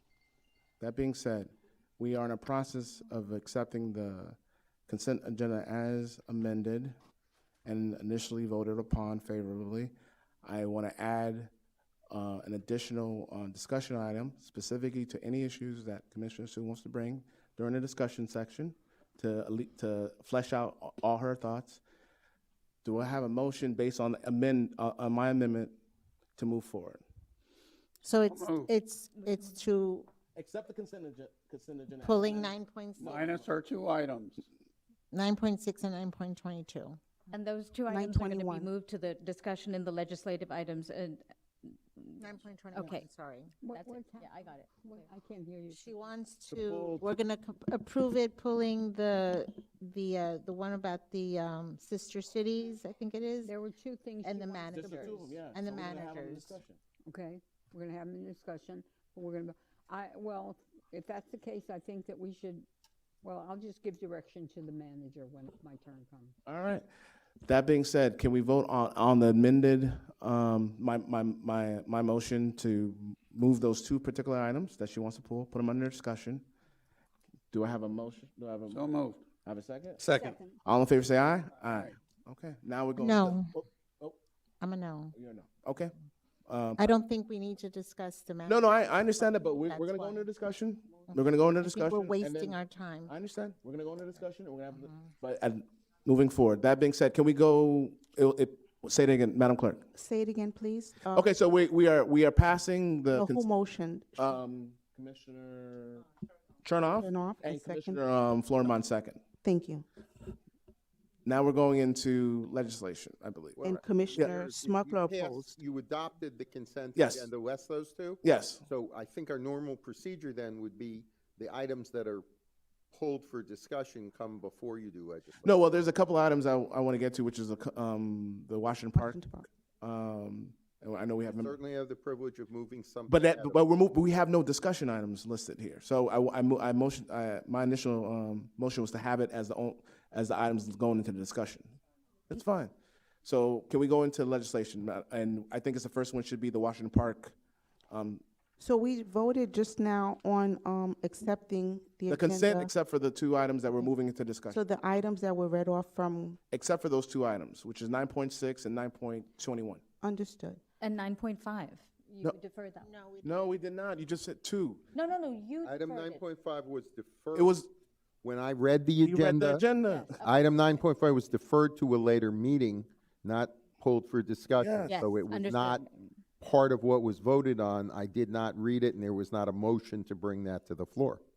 That being said, we are in a process of accepting the consent agenda as amended and initially voted upon favorably. I want to add uh, an additional uh, discussion item specifically to any issues that Commissioner Sue wants to bring during the discussion section to, alle- to flesh out a- all her thoughts. Do I have a motion based on amend, uh, on my amendment to move forward? So it's, it's, it's to Accept the consent agenda, consent agenda. pulling nine point six, Minus our two items. nine point six and nine point twenty-two. And those two items are going to be 921. moved to the discussion in the legislative items and, Nine point twenty-one, Okay. sorry. that's it. Yeah, I got it. I can't hear you. She wants to, we're gonna co- approve it, pulling the, the, uh, the one about the, um, sister cities, I think it is, There were two things. and she the wanted to managers. raise. And the managers. Okay, we're gonna have a discussion, but we're gonna, I, well, if that's the case, I think that we should, well, I'll just give direction to the manager when my turn comes. All right. That being said, can we vote on, on the amended, um, my, my, my, my motion to move those two particular items that she wants to pull, put them under discussion? Do I have a motion? Do I have a, So moved. have a second? Second. All in favor, say aye? Aye. Okay, now we're going. to- No. Oh, oh, I'm a no. you're no. Okay. Um, I don't think we need to discuss the. no, no, I, I understand that, but we're, we're That's gonna go why. into discussion. We're gonna go into I think discussion. we're and then- wasting our Mm-hmm. time. I understand. We're gonna go into discussion, and we're gonna have, but, and moving forward, that being said, can we go, it, it, say it again, Madam Clerk? Say it again, please. Uh, Okay, so we, we are, we are passing the, uh, Who motioned? cons- um, Commissioner Chernoff Chernoff, and and second- Commissioner, um, Florimond second. Thank you. Now we're going into legislation, I believe. And Commissioner There's- you- Smucker you passed- opposed. You adopted the consent Yes. agenda, West those two? Yes, So I think our normal procedure then would be the items that are pulled for discussion come before you do legislation. no, well, there's a couple items I, I wanna get to, which is the, co- um, the Washington Park. Um, and I know we have, mem- Certainly have the privilege of moving something. but that, out of- but we're, mov- we have no discussion items listed here. So I, I, mo- I motion, I, my initial, um, motion was to have it as the, on- as the items going into the discussion. That's fine. So can we go into legislation? Ma- And I think it's the first one should be the Washington Park, um, So we voted just now on um, accepting the the consent, agenda. except for the two items that we're moving into So discussion, the items that were read off from, except for those two items, which is nine point six and nine point twenty-one. understood. And 9.5, you No. defer that. No. No, we did not. You just said two. No, no, no, you Item deferred nine it. point five was deferred. It was, When I read the you read the agenda, agenda. item nine point five was deferred to a later meeting, not pulled for discussion. Yes. So Yes, it was understood. not part of what was voted on. I did not read it and there was not a motion to bring that to the floor.